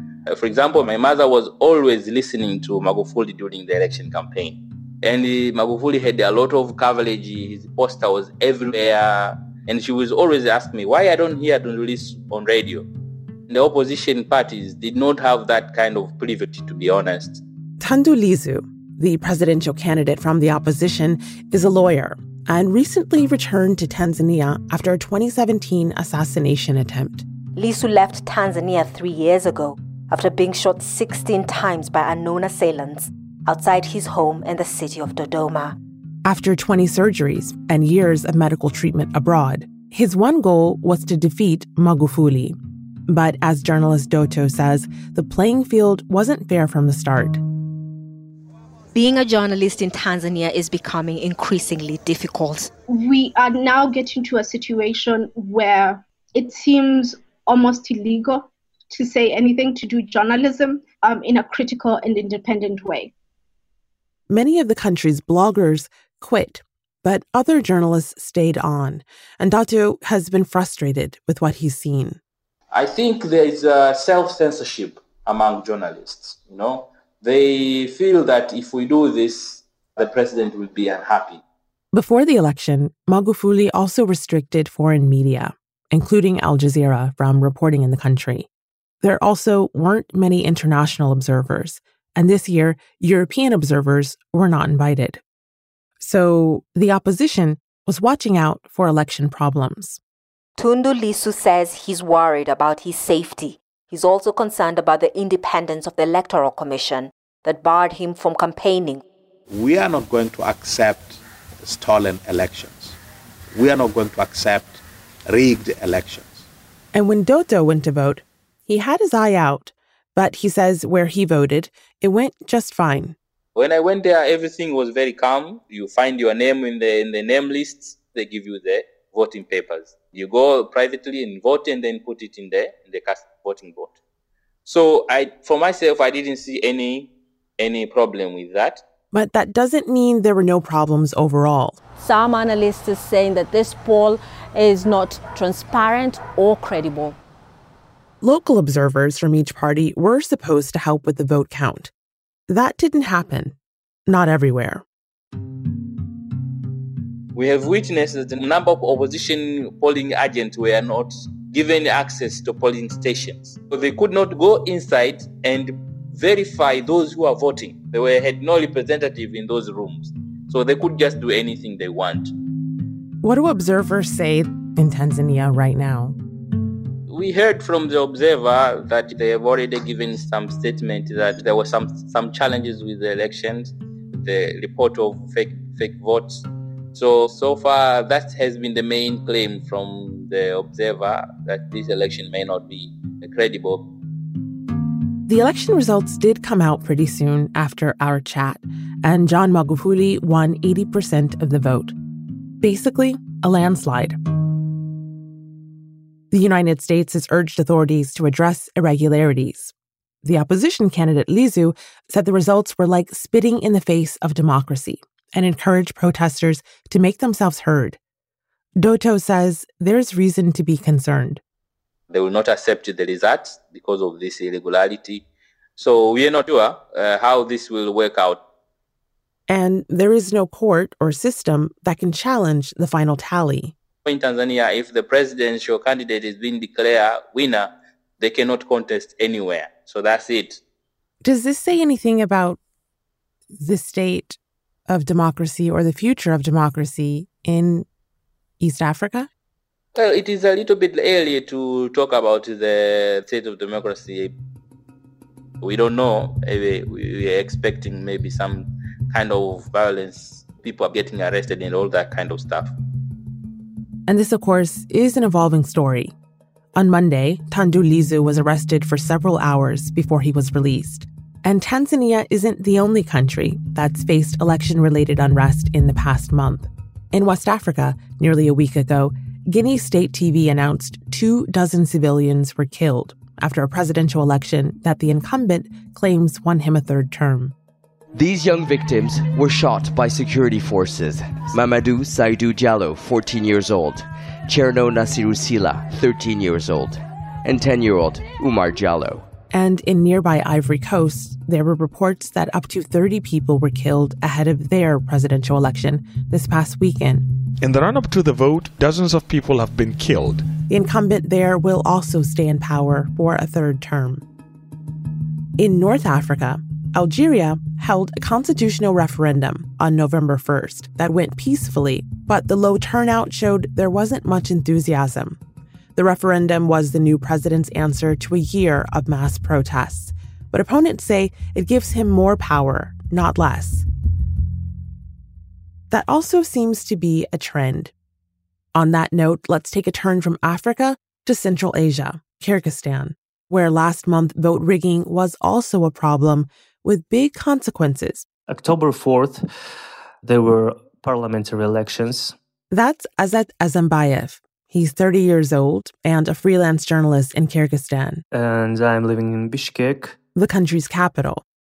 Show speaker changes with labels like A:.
A: Uh, for example, my mother was always listening to Magufuli during the election campaign. And uh, Magufuli had a lot of coverage. His poster was everywhere. And she was always asking me why I don't hear the release on radio. The opposition parties did not have that kind of privilege, to be honest.
B: Tundu Lissu, the presidential candidate from the opposition, is a lawyer and recently returned to Tanzania after a 2017 assassination attempt.
C: Lissu left Tanzania three years ago after being shot 16 times by unknown assailants outside his home in the city of Dodoma.
B: After 20 surgeries and years of medical treatment abroad, his one goal was to defeat Magufuli. But as journalist Doto says, the playing field wasn't fair from the start.
C: Being a journalist in Tanzania is becoming increasingly difficult.
D: We are now getting to a situation where it seems almost illegal to say anything to do journalism um, in a critical and independent way.
B: Many of the country's bloggers quit, but other journalists stayed on, and Doto has been frustrated with what he's seen.
A: I think there is a self censorship among journalists. You know, they feel that if we do this, the president will be unhappy.
B: Before the election, Magufuli also restricted foreign media, including Al Jazeera, from reporting in the country. There also weren't many international observers, and this year, European observers were not invited. So the opposition was watching out for election problems.
C: Tundu Lissu says he's worried about his safety. He's also concerned about the independence of the Electoral Commission that barred him from campaigning.
E: We are not going to accept stolen elections. We are not going to accept rigged elections.
B: And when Doto went to vote, he had his eye out, but he says where he voted, it went just fine.
A: When I went there, everything was very calm. You find your name in the in the name lists. They give you the voting papers. You go privately and vote, and then put it in the in the cast voting vote. So I, for myself, I didn't see any any problem with that.
B: But that doesn't mean there were no problems overall.
F: Some analysts are saying that this poll is not transparent or credible.
B: Local observers from each party were supposed to help with the vote count. That didn't happen, not everywhere.
A: We have witnessed that a number of opposition polling agents were not given access to polling stations. So they could not go inside and verify those who are voting. They were, had no representative in those rooms. So they could just do anything they want.
B: What do observers say in Tanzania right now?
A: we heard from the observer that they have already given some statement that there were some some challenges with the elections, the report of fake fake votes. So so far that has been the main claim from the observer that this election may not be credible.
B: The election results did come out pretty soon after our chat, and John Magufuli won 80% of the vote. Basically, a landslide. The United States has urged authorities to address irregularities. The opposition candidate Lissu said the results were like spitting in the face of democracy and encouraged protesters to make themselves heard. Doto says there's reason to be concerned.
A: They will not accept the results because of this irregularity. So we are not sure uh, how this will work out.
B: And there is no court or system that can challenge the final tally
A: in Tanzania, if the presidential candidate is being declared winner, they cannot contest anywhere. So that's it.
B: Does this say anything about the state of democracy or the future of democracy in East Africa?
A: Well, it is a little bit early to talk about the state of democracy. We don't know. We are expecting maybe some kind of violence. People are getting arrested and all that kind of stuff.
B: And this, of course, is an evolving story. On Monday, Tundu Lissu was arrested for several hours before he was released. And Tanzania isn't the only country that's faced election related unrest in the past month. In West Africa, nearly a week ago, Guinea State TV announced two dozen civilians were killed after a presidential election that the incumbent claims won him a third term.
G: These young victims were shot by security forces. Mamadou Saidu Jallo, 14 years old, Cherno Nasiru Sila, 13 years old, and 10 year old Umar Jallo.
B: And in nearby Ivory Coast, there were reports that up to 30 people were killed ahead of their presidential election this past weekend.
H: In the run up to the vote, dozens of people have been killed.
B: The incumbent there will also stay in power for a third term. In North Africa, Algeria held a constitutional referendum on November 1st that went peacefully, but the low turnout showed there wasn't much enthusiasm. The referendum was the new president's answer to a year of mass protests, but opponents say it gives him more power, not less. That also seems to be a trend. On that note, let's take a turn from Africa to Central Asia, Kyrgyzstan, where last month vote rigging was also a problem with big consequences.
I: October 4th, there were parliamentary elections.
B: That's Azat Azambayev. He's 30 years old and a freelance journalist in Kyrgyzstan.
I: And I'm living in Bishkek,
B: the country's capital.